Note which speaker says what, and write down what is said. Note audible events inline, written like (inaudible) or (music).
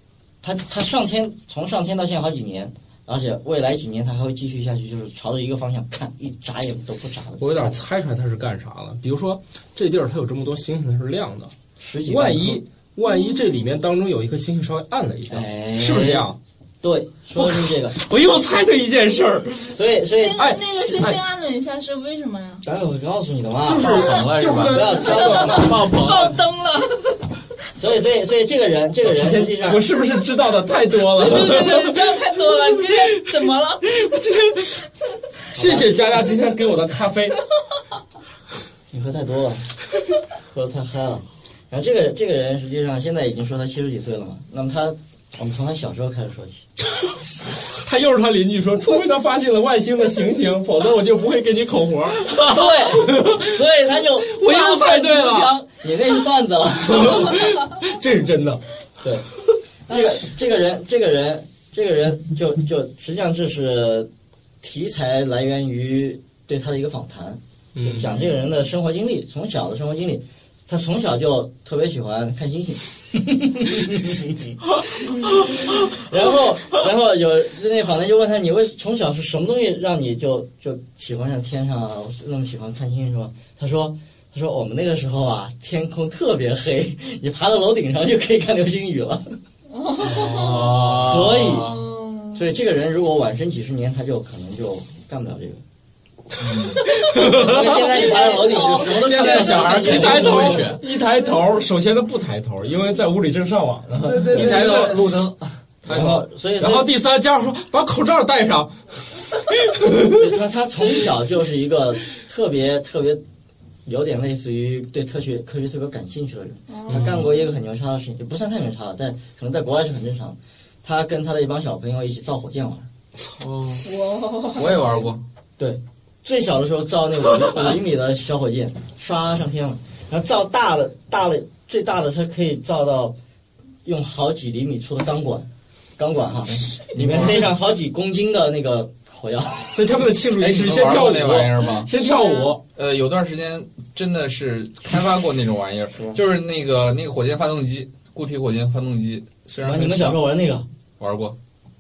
Speaker 1: 他他上天从上天到现在好几年。而且未来几年它还会继续下去，就是朝着一个方向看，一眨眼都不眨的。
Speaker 2: 我有点猜出来它是干啥了。比如说，这地儿它有这么多星星，它是亮的。
Speaker 1: 十几
Speaker 2: 万
Speaker 1: 颗
Speaker 2: 一万一这里面当中有一颗星星稍微暗了一下，
Speaker 1: 哎
Speaker 2: 是不是这样？
Speaker 1: 对，说的是这个，
Speaker 2: 我又猜对一件事儿，
Speaker 1: 所以所以
Speaker 3: 那
Speaker 2: 哎
Speaker 3: 个那个星星按了一下是为什么呀？
Speaker 1: 咱我告诉你的嘛，
Speaker 2: 就是
Speaker 4: 捧了是
Speaker 2: 就
Speaker 4: 吧
Speaker 1: 不要
Speaker 2: 是
Speaker 1: 不要
Speaker 2: (laughs)
Speaker 1: 动
Speaker 4: 爆棚
Speaker 3: 爆灯了，
Speaker 1: 所以所以所以这个人这个人实际上
Speaker 2: 我是不是知道的太多
Speaker 3: 对
Speaker 1: (laughs)
Speaker 2: 了？
Speaker 3: 对对，这样太多了。今天怎么了？
Speaker 2: 谢谢佳佳今天给我的咖啡。
Speaker 1: 你喝太多了，喝得太嗨了。然后这个这个人实际上现在已经说他七十几岁了嘛，那么他我们从他小时候开始说起，
Speaker 2: 他又是他邻居说，除非他发现了外星的行星，否则我就不会给你口活。
Speaker 1: 对，所以他就
Speaker 2: (laughs) 我又猜对了
Speaker 1: 发愤图强，你那是
Speaker 2: (laughs)
Speaker 1: 段子了。
Speaker 2: 这是真的。
Speaker 1: 对，这个这个人，这个人，这个人就就实际上这是题材来源于对他的一个访谈，
Speaker 4: 嗯
Speaker 1: 就讲这个人的生活经历，从小的生活经历。他从小就特别喜欢看星星， (laughs) 然后，然后有那访谈就问他，你为从小是什么东西让你就就喜欢上天上啊，那么喜欢看星星是吧？他说，他说我们那个时候啊，天空特别黑，你爬到楼顶上就可以看流星雨了。
Speaker 2: 哦
Speaker 1: 所以
Speaker 3: 嗯，
Speaker 1: 所以这个人如果晚生几十年，他就可能就干不了这
Speaker 4: (laughs)
Speaker 1: 个。因为现在你爬到楼顶就什么都
Speaker 4: 哦现在小孩
Speaker 2: 一
Speaker 4: 肯
Speaker 2: 抬
Speaker 4: 定不
Speaker 2: 头
Speaker 4: 会选，，
Speaker 2: 一抬头，首先他不抬头，因为在屋里正上网呢。
Speaker 4: 一抬头路灯，
Speaker 2: 抬
Speaker 1: 然
Speaker 2: 头
Speaker 1: 后，，所以
Speaker 2: 然后第三，家长说把口罩戴上。
Speaker 1: 他他从小就是一个特别特别，有点类似于对科学科学特别感兴趣的人。他干过一个很牛叉的事情，也不算太牛叉了，但可能在国外是很正常的。他跟他的一帮小朋友一起造火箭玩。
Speaker 3: 哇，
Speaker 4: 哦我也玩过，
Speaker 1: 对，最小的时候造那五五厘米的小火箭，刷上天了。然后造大了，大了，最大的它可以造到用好几厘米粗的钢管，钢管哈，里面塞上好几公斤的那个火药。
Speaker 2: 所以他们的庆祝
Speaker 4: 哎，
Speaker 2: 仪
Speaker 4: 你
Speaker 2: 式
Speaker 4: 们
Speaker 2: 先
Speaker 4: 玩
Speaker 2: 跳
Speaker 4: 过那玩意
Speaker 2: 舞，
Speaker 4: 儿吗？
Speaker 2: 先跳
Speaker 4: (laughs)
Speaker 2: 舞。
Speaker 4: 呃，有段时间真的是开发过那种玩意儿
Speaker 1: 是吧，
Speaker 4: 就是那个那个火箭发动机，固体火箭发动机，虽然
Speaker 1: 你
Speaker 4: 很
Speaker 1: 们小时
Speaker 4: 小
Speaker 1: 候玩那个？
Speaker 4: 玩过，